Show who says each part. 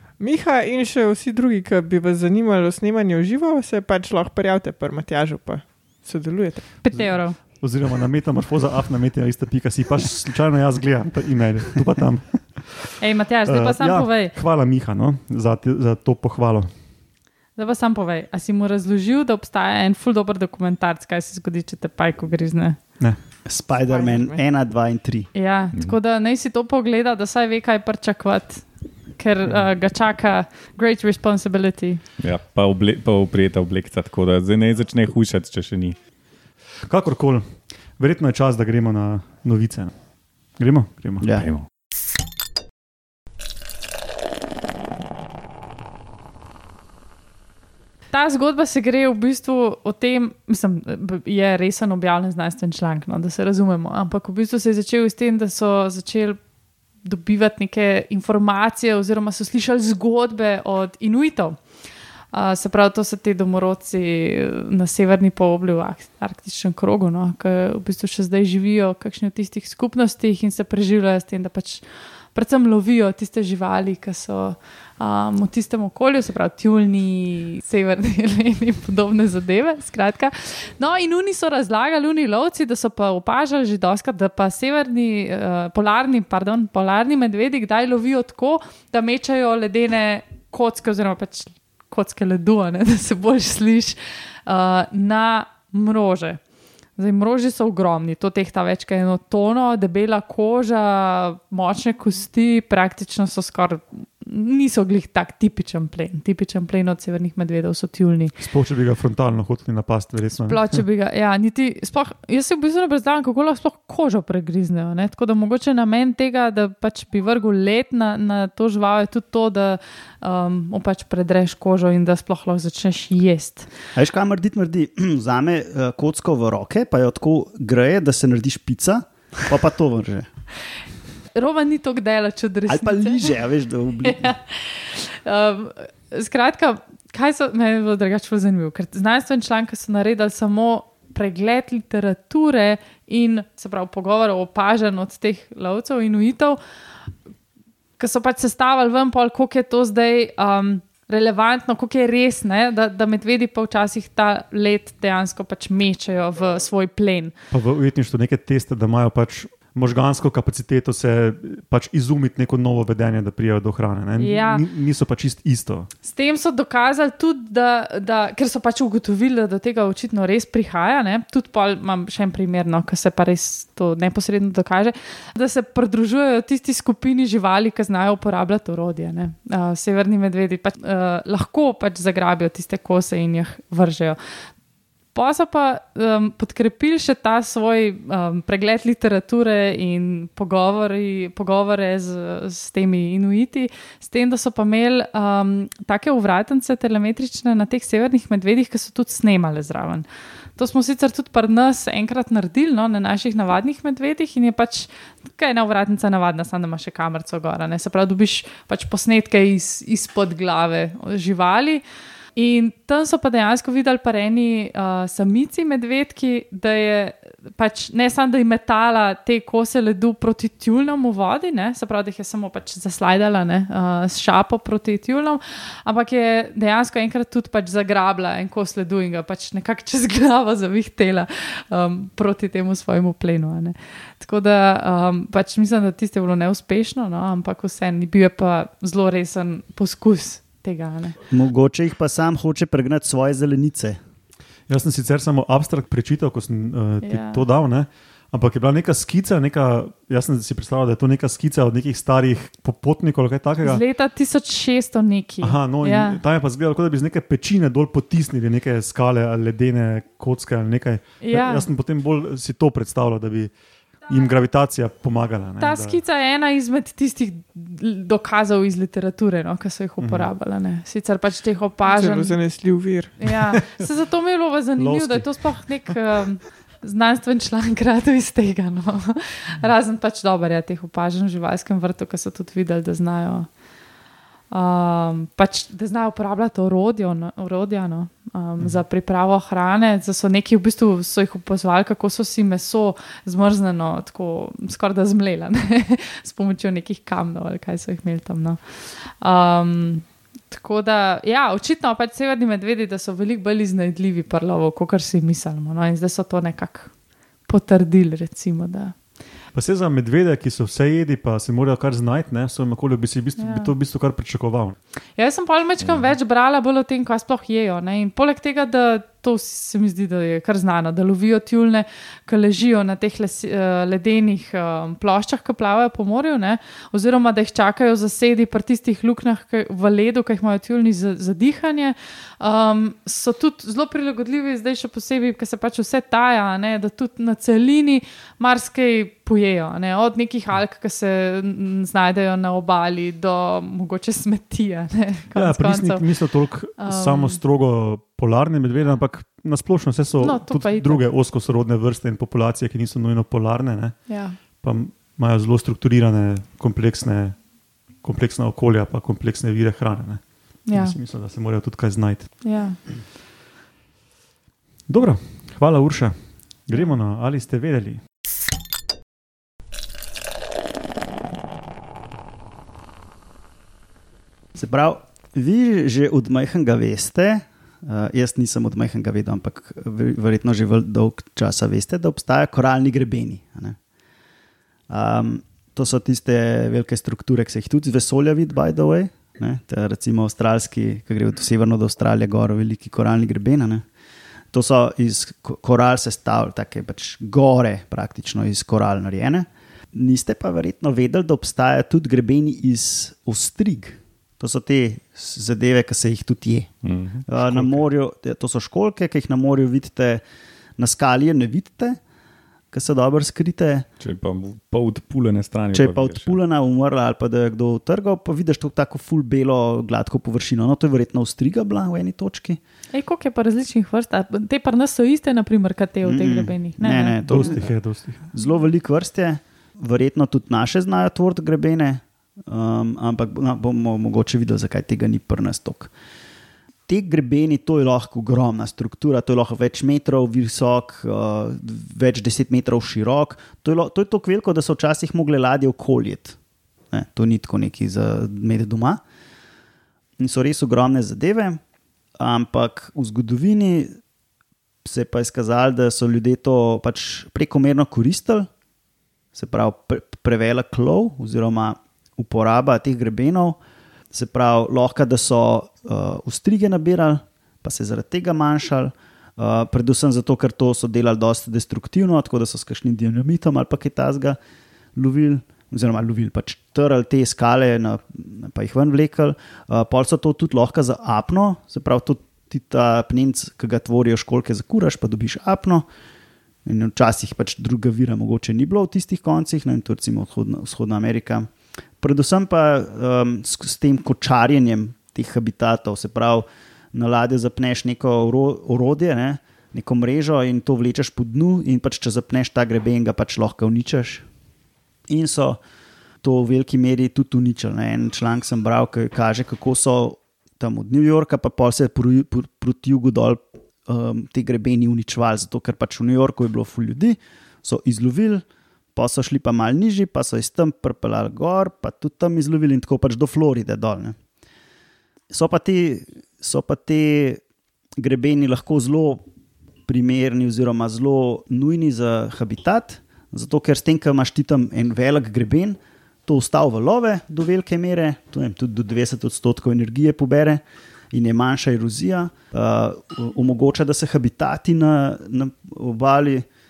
Speaker 1: Miha in še vsi drugi, ki bi vas zanimalo snemanje v živo, se pač lahko prijavite, pa Matjažu pa sodelujete.
Speaker 2: 5 evrov.
Speaker 3: Oziroma na metamorfoza, af na metina, ista pika si, pač slučajno jaz gledam ta e-mail, tu pa tam.
Speaker 2: Ej, Matjaž, zdaj pa
Speaker 3: Eh,
Speaker 2: sam
Speaker 3: ja,
Speaker 2: povej.
Speaker 3: Hvala, Miha, no, za, te, za to pohvalo.
Speaker 2: Zdaj pa sam povej. A si mu razložil, da obstaja en full dober dokumentarc, kaj se zgodi, če te pajko grizne?
Speaker 4: Spider-Man
Speaker 1: Spider-Man.
Speaker 4: 1, 2 in 3.
Speaker 2: Ja,
Speaker 3: Mhm.
Speaker 2: tako da naj si to pogleda, da saj ve, kaj pričakovati. Ker uh, ga čaka great responsibility.
Speaker 5: Ja, pa, oble, pa oprijeta oblekca, tako da zdaj ne začne hujšati, če še ni.
Speaker 3: Kakorkoli, verjetno je čas, da gremo na novice. Gremo? gremo.
Speaker 4: Ja.
Speaker 5: gremo.
Speaker 2: ta zgodba se gre v bistvu o tem, mislim, je resen objavljen znanstven članek, no, da se razumemo. Ampak v bistvu se je začel s tem, da so začeli dobivati neke informacije, oziroma so slišali zgodbe od Inuitov. Uh, se pravi, to so ti domorodci na severni polobli v Ark- arktičnem krogu, no, ki v bistvu še zdaj živijo v kakšnih tistih skupnostih in se preživljajo s tem, da pač predvsem lovijo tiste živali, ki so um, v tistem okolju, se pravi, tjulni, severni jeleni in podobne zadeve. Skratka. No, in oni so razlagali, oni lovci, da so pa opažali že doskrat, da pa severni, uh, polarni, pardon, polarni medvedi kdaj lovijo tako, da mečajo ledene kocke, oziroma pač kocke ledu, ne, da se bolj sliši uh, na mrože. Zdaj, mroži so ogromni, to tehta več kot eno tono, debela koža, močne kosti, praktično so skoraj. Niso glih tak tipičen plen. Tipičen plen od severnih medvedov so tjulni.
Speaker 3: Sploh, če bi ga frontalno hoteli napasti, resno.
Speaker 2: Sploh, če bi ga, ja, niti, sploh, jaz si v bistvu ne predstavljam, kako lahko sploh kožo pregriznejo. Ne? Tako da mogoče namen tega, da pač bi vrgel let na, na to žival, je tudi to, da um, pač predreš kožo in da sploh lahko začneš jesti.
Speaker 4: A Veš, kaj mrdi, mrdi. Vzame uh, kocko v roke, pa jo tako greje, da se naredi špica, pa pa to vrže.
Speaker 2: Roman ni tako dela, če
Speaker 4: Ali
Speaker 2: drži.
Speaker 4: pa liže, a veš, da v obliki.
Speaker 2: Ja. Um, skratka, kaj so me je bilo drugače zelo zanimivo? Ker znanstveni članki so naredili samo pregled literature in se pravi pogovor o opažanju od teh lovcev in ujitev, ki so pač sestavili ven, pol, koliko je to zdaj. Um, Relevantno, kako je res, ne, da, da medvedi pa včasih ta let dejansko pač mečejo v svoj plen.
Speaker 3: Pa v ujetništvu neke teste, da imajo pač možgansko kapaciteto se pač izumiti neko novo vedenje, da prijajo do hrane. ne.
Speaker 2: Ja.
Speaker 3: Ni- Niso pač čist isto.
Speaker 2: S tem so dokazali tudi, da, da ker so pač ugotovili, da do tega očitno res prihaja. Ne? Tudi pol imam še en primer, no, ki se pa res to neposredno dokaže, da se pridružujejo tisti skupini živali, ki znajo uporabljati orodje. ne. Uh, severni medvedi pač, uh, lahko pač zagrabijo tiste kose in jih vržejo. Pa so pa um, podkrepili še ta svoj um, pregled literature in pogovori, pogovore z, z temi inuiti, s tem, da so pa imeli um, take uvratence telemetrične na teh severnih medvedih, ki so tudi snemali zraven. To smo sicer tudi pri nas enkrat naredili, no, na naših navadnih medvedih, in je pač, kaj je ena uvratnica navadna, samo da ima še kamerco gora. Ne? Se pravi, dobiš pač posnetke iz, izpod glave živali. In tam so pa dejansko videli pareni uh, samici medvedki, da je pač ne samo, da je metala te kose ledu proti tjulnom v vodi, ne, se pravi, da jih je samo pač zaslajdala ne, uh, s šapo proti tjulnom, ampak je dejansko enkrat tudi pač zagrabila en kos ledu in ga pač nekako čez glavo zavihtela um, proti temu svojemu plenu. ne. Tako da um, pač mislim, da tiste je bilo neuspešno, no, ampak vseeno bil je pa zelo resen poskus tega. ne.
Speaker 4: Mogoče jih pa sam hoče pregnati svoje zelenice.
Speaker 3: Jaz sem sicer samo abstrakt prečital, ko sem uh, ti
Speaker 2: Ja.
Speaker 3: to dal. Ne? Ampak je bila neka skica, neka, jaz sem si predstavljal, da je to neka skica od nekih starih popotnikov ali kaj takega.
Speaker 2: Z leta 1600 neki.
Speaker 3: Aha, no,
Speaker 2: ja.
Speaker 3: ja. tam je pa zgledalo, kot da bi z neke pečine dol potisnili neke skale ali ledene kocke ali nekaj.
Speaker 2: Ja.
Speaker 3: Jaz sem potem bolj si to predstavljal, da bi jim gravitacija pomagala. Ne,
Speaker 2: Ta
Speaker 3: da,
Speaker 2: skica je ena izmed tistih dokazov iz literature, no, ki so
Speaker 3: Mhm.
Speaker 2: jih uporabljali. ne. Sicer pač teh
Speaker 1: Zelo
Speaker 2: opažanj.
Speaker 1: zanesljiv vir.
Speaker 2: Ja, se zato mi je bilo zanimivo, da je to sploh nek um, znanstven članek gradil iz tega. No. Razen pač dobro je teh opažanj v živalskem vrtu, ki so tudi videli, da znajo. Um, pač, da znajo uporabljati orodjo, no, orodja no, um, za pripravo hrane. Da so neki v bistvu so jih opozvali, kako so si meso zmrznjeno, tako skoraj da zmlela, ne, s pomočjo nekih kamnov ali kaj so jih imeli tam. No. Um, tako da, ja, očitno pač severni medvedi, da so veliko bolj iznajdljivi prlovo, kot si mislimo. No, in zdaj so to nekako potrdili, recimo. Da.
Speaker 3: Pa se za medvede, ki so vse jedi, pa se morajo kar znajti, ne, v svojem okolju, bi si v bistvu,
Speaker 2: Ja.
Speaker 3: ja. bi to v bistvu kar pričakoval.
Speaker 2: Ja, jaz sem pa mečkam več brala bolj o tem, kaj sploh jejo. Ne? In poleg tega, da to se mi zdi, da je kar znano, da lovijo tjulne, ki ležijo na teh les, uh, ledenih um, ploščah, ki plavajo po morju, ne? oziroma da jih čakajo zasedi pri tistih luknjah v ledu, ki jih imajo tjulni za, za dihanje. Um, so tudi zelo prilagodljivi, zdaj še posebej, ker se pač vse taja, ne, da tudi na celini marsikaj pojejo. Ne, od nekih alg, ki se znajdejo na obali, do mogoče smeti. a Ne,
Speaker 3: Ja, niso,
Speaker 2: koncev.
Speaker 3: niso toliko um, samo strogo polarne medvede, ampak nasplošno vse so
Speaker 2: No,
Speaker 3: druge oskosorodne vrste in populacije, ki niso nujno polarne, ne,
Speaker 2: Ja.
Speaker 3: pa imajo zelo strukturirane, kompleksne, kompleksna okolja, pa kompleksne vire hrane. Ne.
Speaker 2: Ja,
Speaker 3: Mislim, mislim, da se morajo tudi kaj znajti.
Speaker 2: ja.
Speaker 3: Dobro, hvala Urša. Gremo na ali ste vedeli.
Speaker 4: Se pravi, vi že od majhnega veste, uh, jaz nisem od majhnega vedel, ampak ver- verjetno že vel- dolg časa veste, da obstajajo koralni grebeni. Um, to so tiste velike strukture, ki se jih tudi z vesolja vidi, by the way. Ne, te recimo avstralski, ki gre od severno do Avstralije, gor, veliki koralni greben. ne. To so iz ko- koral sestavljene, tako pač gore, praktično iz koral narejene. Niste pa verjetno vedeli, da obstajajo tudi grebeni iz ostrig. To so te zadeve, ki se jih tudi je.
Speaker 5: Mhm.
Speaker 4: Uh, na morju, to so školke, ki jih na morju vidite, na skali ne vidite, ki so dobro skrite.
Speaker 5: Če je pa pol odpuljene strani.
Speaker 4: Če je pa
Speaker 5: ja.
Speaker 4: odpuljena, umrla ali pa da je kdo utrgal, pa vidiš to tako full belo, gladko površino. No, to je verjetno ostriga bila v eni točki.
Speaker 2: Ej, koliko je pa različnih vrst? Te pa nas so iste, naprimer, kot te v teh
Speaker 4: Mm,
Speaker 2: grebenih.
Speaker 4: Ne, ne, to
Speaker 3: Dosti jih je, dosti.
Speaker 4: Zelo veliko vrst je, verjetno tudi naše znajo tvord grebene, um, ampak no, bomo mogoče videli, zakaj tega ni prnas tok. Te grebeni, to je lahko ogromna struktura, to je lahko več metrov visok, uh, več deset metrov širok. To je, lo- to je tako veliko, da so včasih mogli ladje okoljeti. Ne, to ni tako neki za med doma. In so res ogromne zadeve, ampak v zgodovini se je pa izkazalo, da so ljudje to pač prekomerno koristili, se pravi, pre, prevelik lov oziroma uporaba teh grebenov, se pravi, lahko da so uh, ustrige nabirali, pa se zaradi tega manjšali. Uh, predvsem zato, ker to so delali dosta destruktivno, tako da so s kakšnim dinamitom ali pa kaj tasga lovili, oziroma lovili pač trl te skale, na, na, pa jih ven vlekel. Uh, pol so to tudi lahko za apno, se pravi, tudi ta pnenc, ki ga tvorijo školke, zakuraš, pa dobiš apno. In včasih pač druga vira, mogoče ni bilo v tistih koncih, ne, in to recimo vzhodna, vzhodna Amerika. Predvsem pa um, s, s tem kočarjenjem teh habitatov, se pravi, na ladjo zapneš neko oro- orodje, ne, neko mrežo in to vlečeš po dnu, in pač če zapneš ta greben, ga pač lahko uničeš. In so to v veliki meri tudi uničili. Ne. En članek sem bral, ki kaže, kako so tam od New Yorka, pa pol se pro, pro, proti jugu dol um, te grebeni uničevali, zato ker pač v New Yorku je bilo ful ljudi, so izlovili, pa so šli pa mal nižji, pa so iz tam prpelali gor, pa tudi tam izlovili in tako pač do Floride dol. Ne. So pa ti, so pa ti grebeni lahko zelo primerni, oziroma zelo nujni za habitat, zato ker s tem, ko imaš ti tam en velik greben, to ustavi valove do velike mere, vem, tudi do 90 odstotkov energije pobere in je manjša erozija, uh, omogoča, da se habitati na, na obali